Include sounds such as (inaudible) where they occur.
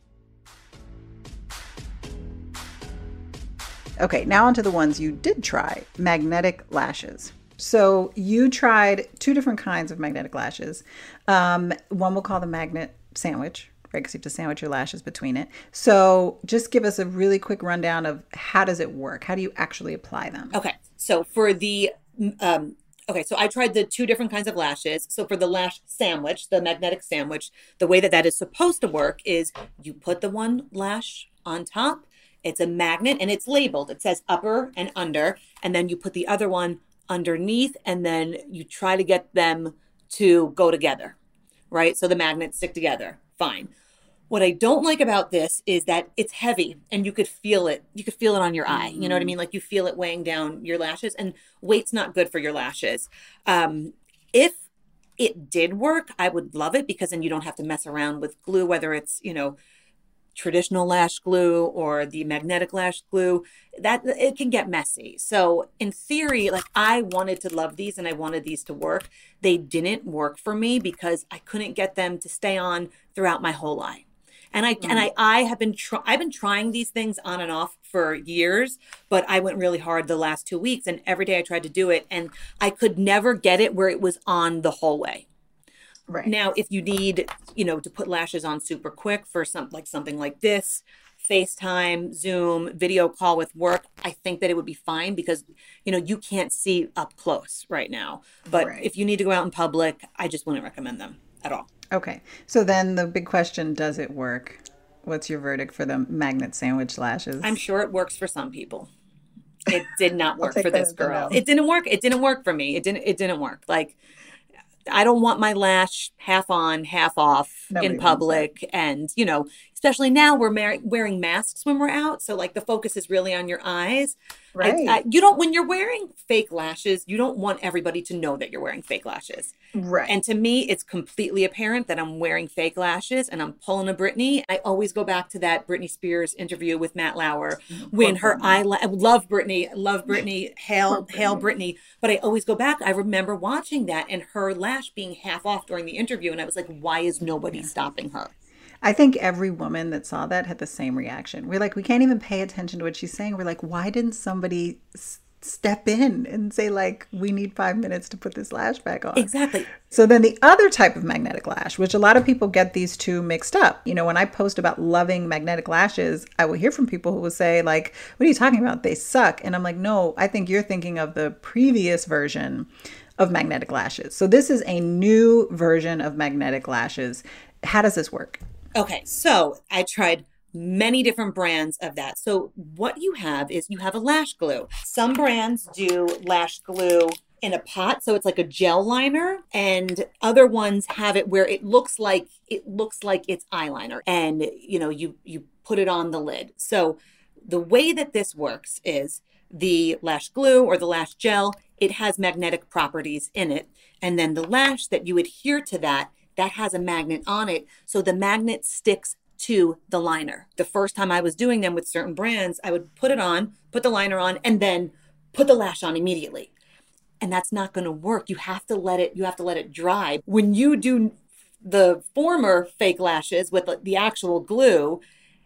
Okay, now onto the ones you did try magnetic lashes. So you tried two different kinds of magnetic lashes. Um, one we'll call the magnet sandwich, right? Because you have to sandwich your lashes between it. So just give us a really quick rundown of how does it work? How do you actually apply them? Okay, so for the um, okay, so I tried the two different kinds of lashes. So for the lash sandwich, the magnetic sandwich, the way that that is supposed to work is you put the one lash on top. It's a magnet and it's labeled. It says upper and under, and then you put the other one underneath, and then you try to get them to go together, right? So the magnets stick together. Fine. What I don't like about this is that it's heavy and you could feel it. You could feel it on your eye. You know what I mean? Like you feel it weighing down your lashes, and weight's not good for your lashes. Um, if it did work, I would love it because then you don't have to mess around with glue, whether it's, you know, traditional lash glue or the magnetic lash glue, that it can get messy. So in theory, like I wanted to love these and I wanted these to work. They didn't work for me because I couldn't get them to stay on throughout my whole life. And I mm-hmm. and I I have been try, I've been trying these things on and off for years, but I went really hard the last 2 weeks and every day I tried to do it and I could never get it where it was on the hallway. Right. Now, if you need, you know, to put lashes on super quick for something like something like this, FaceTime, Zoom, video call with work, I think that it would be fine because, you know, you can't see up close right now. But right. if you need to go out in public, I just wouldn't recommend them at all. Okay. So then the big question does it work? What's your verdict for the magnet sandwich lashes? I'm sure it works for some people. It did not (laughs) work for this girl. It didn't work. It didn't work for me. It didn't it didn't work. Like I don't want my lash half on, half off Nobody in public. And, you know, especially now we're mar- wearing masks when we're out. So, like, the focus is really on your eyes. Right. I, I, you don't, when you're wearing fake lashes, you don't want everybody to know that you're wearing fake lashes. Right. And to me, it's completely apparent that I'm wearing fake lashes and I'm pulling a Britney. I always go back to that Britney Spears interview with Matt Lauer mm-hmm. when her eye, I love Britney, love Britney, hail, hail Britney. But I always go back. I remember watching that and her lash being half off during the interview. And I was like, why is nobody yeah. stopping her? I think every woman that saw that had the same reaction. We're like, we can't even pay attention to what she's saying. We're like, why didn't somebody step in and say like we need five minutes to put this lash back on? Exactly. So then the other type of magnetic lash which a lot of people get these two mixed up. You know when i post about loving magnetic lashes i will hear from people who will say like what are you talking about? They suck. And i'm like no i think you're thinking of the previous version of magnetic lashes. So this is a new version of magnetic lashes. How does this work Okay, so I tried many different brands of that. So what you have is you have a lash glue. Some brands do lash glue in a pot so it's like a gel liner and other ones have it where it looks like it looks like it's eyeliner and you know you you put it on the lid. So the way that this works is the lash glue or the lash gel, it has magnetic properties in it and then the lash that you adhere to that that has a magnet on it. So the magnet sticks to the liner. The first time I was doing them with certain brands, I would put it on, put the liner on, and then put the lash on immediately. And that's not going to work. You have to let it you have to let it dry. When you do the former fake lashes with the actual glue,